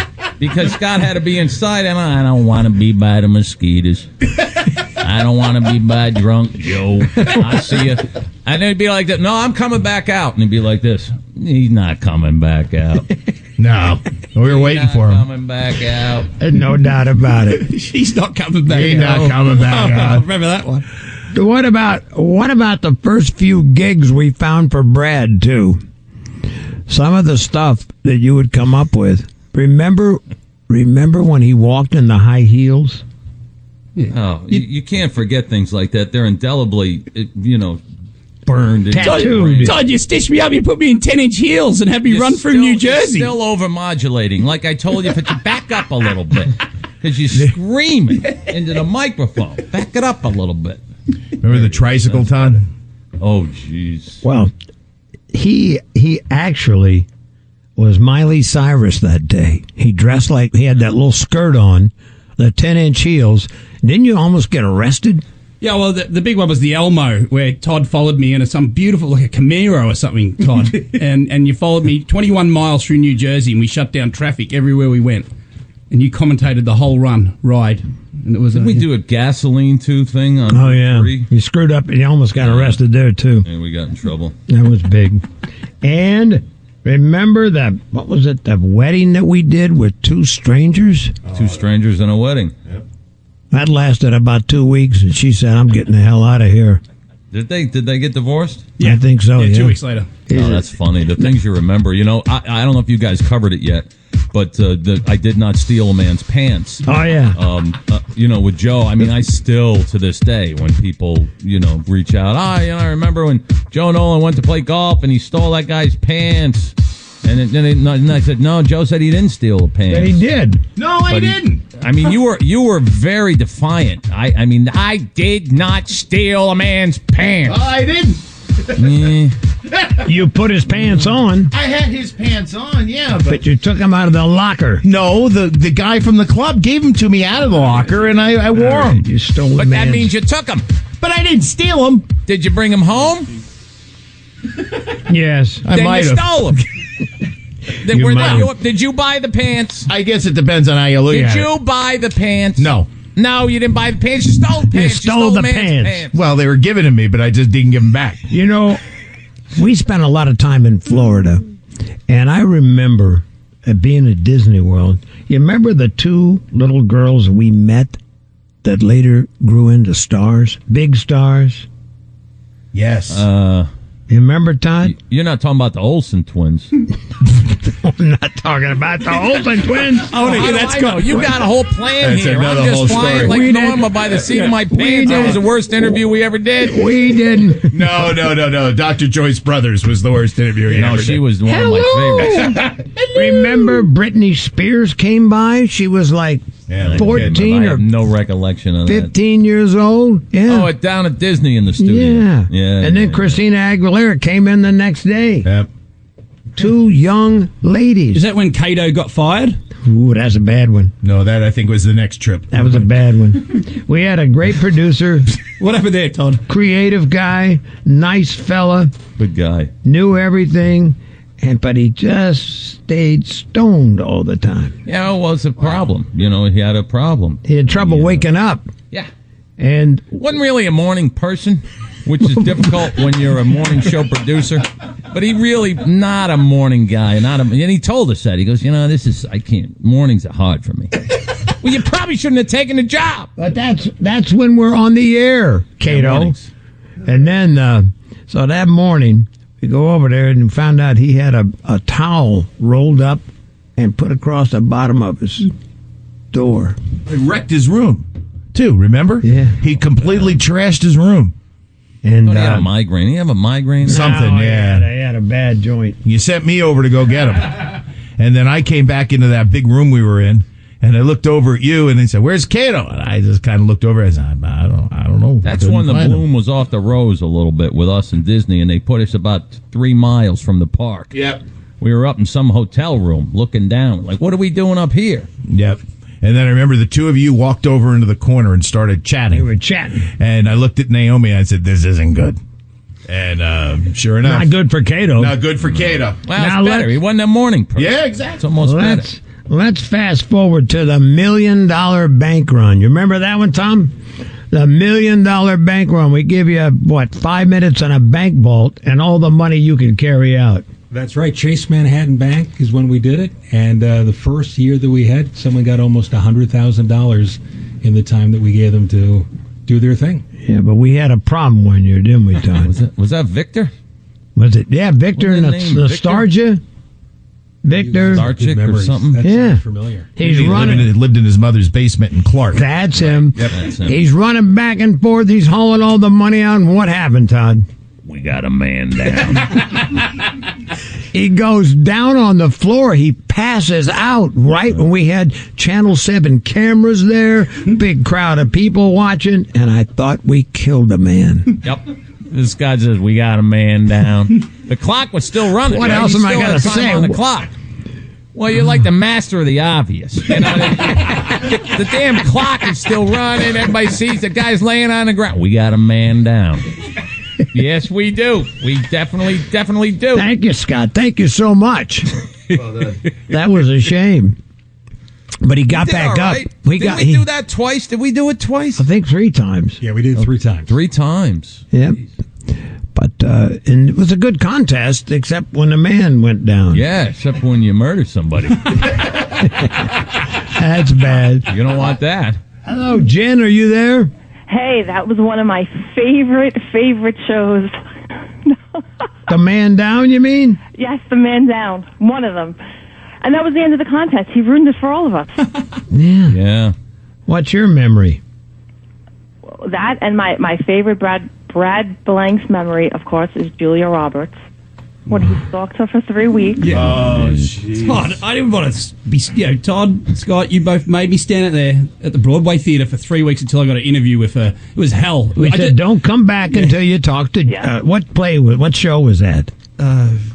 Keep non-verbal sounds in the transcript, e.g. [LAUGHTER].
Because Scott had to be inside, and I don't want to be by the mosquitoes. I don't want to be by drunk Joe. I see you. And they'd be like, that, No, I'm coming back out. And he'd be like, This, he's not coming back out. No. We were waiting for him. Coming back out. uh, No doubt about it. She's not coming back. He's not coming back out. Remember that one? What about what about the first few gigs we found for Brad too? Some of the stuff that you would come up with. Remember, remember when he walked in the high heels? Oh, you, you can't forget things like that. They're indelibly, uh, you know, burned. into your brain. Tattooed. Todd, you stitched me up. You put me in ten-inch heels and had me You're run through still- New you're Jersey. Still overmodulating, like I told you, but you back up a little bit [LAUGHS] because you're screaming into the microphone. Back it up a little bit. Remember the tricycle, Todd? Oh, jeez. Well, he he actually was Miley Cyrus that day. He dressed like he had that little skirt on, the ten inch heels. Didn't you almost get arrested? Yeah, well, the, the big one was the Elmo, where Todd followed me in a, some beautiful, like a Camaro or something, [LAUGHS] Todd. and and you followed me 21 miles through New Jersey, and we shut down traffic everywhere we went. And you commentated the whole run ride, and it was Did we do a gasoline too thing on Oh yeah, three? you screwed up. and You almost got arrested there too. And we got in trouble. That was big. And remember that what was it? That wedding that we did with two strangers Two strangers in a wedding. that lasted about two weeks, and she said, "I'm getting the hell out of here." Did they? Did they get divorced? I think so. yeah, Yeah, two weeks later. Oh, that's funny. The things you remember. You know, I, I don't know if you guys covered it yet, but uh, the, I did not steal a man's pants. Oh yeah. um, uh, you know, with Joe, I mean, I still to this day when people, you know, reach out, ah, you know, I remember when Joe Nolan went to play golf and he stole that guy's pants, and then and and I said, no, Joe said he didn't steal the pants. and he did. No, I But he- I mean, you were you were very defiant. I I mean, I did not steal a man's Oh, pants. I didn't. Eh, You put his pants on, I had his pants on, yeah, but you took him out of the locker. no, the the guy from the club gave them to me out of the locker, and I, I wore them. You stole but the that man's- means you took him. But I didn't steal them. Did you bring him home? yes. I then might you have. stole [LAUGHS] him. Then You were might they- have. did you buy the pants? I guess it depends on how you look Did at you it. buy the pants? No. No, you didn't buy the pants. You stole the pants. stole the man's pants. Well, they were given to me, but I just didn't give them back. You know, we spent a lot of time in Florida, and I remember uh, being at Disney World. You remember the two little girls we met that later grew into stars, big stars? Yes. You remember, [LAUGHS] Todd? You're not talking about the Olsen twins. I'm not talking about the Olsen [LAUGHS] twins. I want to hear Oh, that's go. You got a whole plan That's here. another I'm just whole flying story. like We did- Norma by the seat of my pants. That did- was the worst interview we ever did. We didn't. no, no, no, no. Dr. Joyce Brothers was the worst interview he No, ever she did. was one of my favorites. Remember, Britney Spears came by. She was like Yeah, like I 14 or have no recollection of that. 15 years old. Yeah. Oh, at, down at Disney in the studio. yeah. yeah. And then yeah. Christina Aguilera came in the next day. Yep. Two young Is ladies. that when Kato got fired? Ooh, that's a bad one. No, that I think was the next trip. That was a bad [LAUGHS] one. We had a great producer, What happened there, Todd? creative guy, nice fella, Good guy. knew everything, and but he just stayed stoned all the time. Yeah, it was a problem. You know, he had a problem. He had trouble waking up, Yeah. and Wasn't really a morning person. which is difficult when you're a morning show producer. But he really not a morning guy, not a, and he told us that he goes, you know, this is I can't. Mornings are hard for me. well, you probably shouldn't have taken the job. But that's that's when we're on the air, Cato. And then, uh, so that morning, we go over there and found out he had a, a towel rolled up and put across the bottom of his door. He wrecked his room, too. Remember? Yeah. He completely trashed his room. And uh, He had a migraine. He have a migraine. Something, No, he yeah. had a- he had a bad joint. You sent me over to go get him. and then I came back into that big room we were in. And I looked over at you, and they said, "Where's Cato?" And I just kind of looked over. I said, "I I don't, I don't know." That's Couldn't when the find him. bloom was off the rose a little bit with us and Disney, and they put us about three miles from the park. Yep. We were up in some hotel room looking down, like, what are we doing up here? Yep. And then I remember the two of you walked over into the corner and started chatting. They were chatting. And I looked at Naomi and I said, "This isn't good." And um, sure enough, Not good for Cato. Not good for Cato. Well, it's better. He wasn't a morning person. Yeah, exactly. It's almost better. let's, let's fast forward to the million dollar bank run. You remember that one, Tom? The million dollar bank run. We give you, what, five minutes on a bank vault and all the money you can carry out. That's right. Chase Manhattan Bank is when we did it, and uh, the first year that we had, [LAUGHS] someone got almost hundred thousand dollars in the time that we gave them to do their thing. Yeah, but we had a problem one year, didn't we, Tom? was, it, was that Victor? Was it? Yeah, Victor Wasn't and his name Nostargia. Victor. Starchick or Memories. something? That yeah. sounds familiar. He's He lived running. in- lived in his mother's basement in Clark. That's him. Yep. That's him. He's running back and forth. He's hauling all the money out. And what happened, Todd? We got a man down. He goes down on the floor. He passes out right when we had Channel 7 cameras there, big crowd of people watching, and I thought we killed a [LAUGHS] man. yep. This guy says, we got a man down. [LAUGHS] The clock was still running. What right? else He am I still had gonna time say? on the clock. Well, you're like the master of the obvious. You know, [LAUGHS] the damn clock is still running. Everybody sees the guy's laying on the ground. We got a man down. yes, we do. We definitely, definitely do. Thank you, Scott. Thank you so much. That was a shame. But he got Did back all right. up. We Did got we he- do that twice? Did we do it twice? I think three times. Yeah, we did three times. Three times. Yep. But uh, and it was a good contest, except when the man went down. Yeah, except when you murder somebody. That's bad. You don't want that. Hello, Jen. Are you there? Hey, that was one of my favorite, favorite shows. [LAUGHS] The man down. You mean? Yes, The Man Down, one of them. And that was the end of the contest. He ruined it for all of us. Yeah. Yeah. What's your memory? that and my, my favorite Brad, Brad Blank's memory, of course, is Julia Roberts. When he stalked her for three weeks. Oh, Todd, I didn't want to be. You know, Todd, Scott, you both made me stand out there at the Broadway Theatre for three weeks until I got an interview with her. It was hell. We I said, did- don't come back until you talk to. Uh, what play? was? What show was that? Uh,